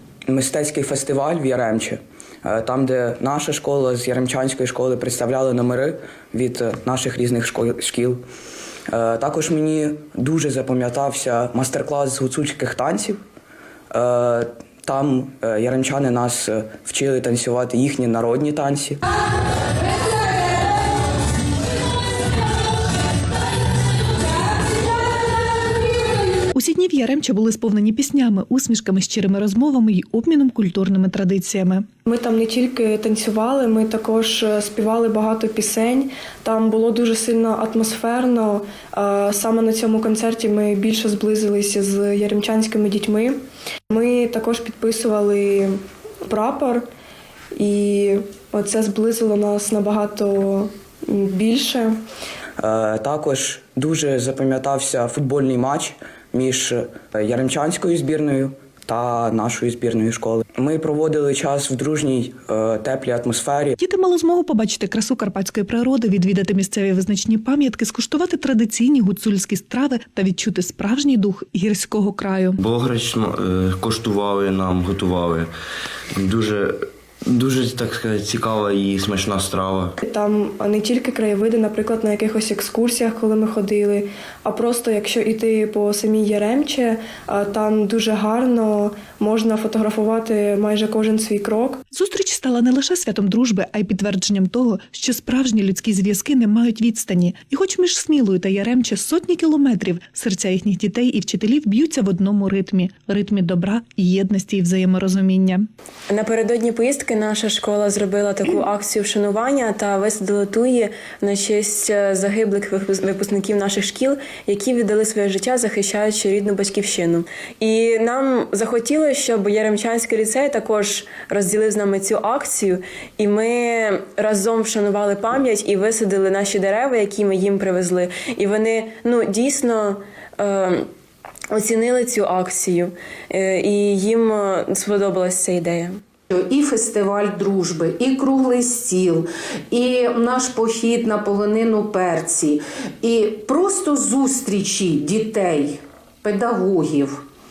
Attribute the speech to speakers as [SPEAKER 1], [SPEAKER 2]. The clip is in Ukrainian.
[SPEAKER 1] мистецький фестиваль в Яремчі, е, там, де наша школа з Яремчанської школи представляли номери від е, наших різних шкіл. Е, також мені дуже запам'ятався мастер-клас з гуцульських танців. Е, там е, яремчани нас е, вчили танцювати їхні народні танці.
[SPEAKER 2] Усі дні в Яремче були сповнені піснями, усмішками, щирими розмовами й обміном культурними традиціями.
[SPEAKER 3] Ми там не тільки танцювали, ми також е, співали багато пісень. Там було дуже сильно атмосферно. Е, Саме на цьому концерті ми більше зблизилися з яремчанськими дітьми. Ми також підписували прапор, і це зблизило нас набагато більше.
[SPEAKER 1] Е, Також дуже запам'ятався футбольний матч між е, Яремчанською збірною та нашою збірною школи. Ми проводили час в дружній е, теплій атмосфері.
[SPEAKER 2] Діти мали змогу побачити красу карпатської природи, відвідати місцеві визначні пам'ятки, скуштувати традиційні гуцульські страви та відчути справжній дух гірського краю.
[SPEAKER 4] Бограч е, коштували нам, готували. Дуже, дуже так сказати, цікава і смачна страва.
[SPEAKER 3] Там не тільки краєвиди, наприклад, на якихось екскурсіях, коли ми ходили, а просто якщо йти по самій Яремче, там дуже гарно можна фотографувати майже кожен свій крок.
[SPEAKER 2] Зустріч стала не лише святом дружби, а й підтвердженням того, що справжні людські зв'язки не мають відстані. І хоч між Смілою та Яремче сотні кілометрів, серця їхніх дітей і вчителів б'ються в одному ритмі ритмі добра, єдності і взаєморозуміння.
[SPEAKER 5] Напередодні поїздки наша школа зробила таку акцію вшанування та висадила туї на честь е, загиблих випускників наших шкіл, які віддали своє життя, захищаючи рідну батьківщину. І нам захотілося, щоб Яремчанський ліцей також розділив з нами цю акцію, і ми разом вшанували пам'ять і висадили наші дерева, які ми їм привезли. І вони ну дійсно. Е- Оцінили цю акцію, е, і їм е, сподобалася ця ідея.
[SPEAKER 6] І фестиваль дружби, і круглий стіл, і наш похід на полонину перці, і просто зустрічі дітей, педагогів.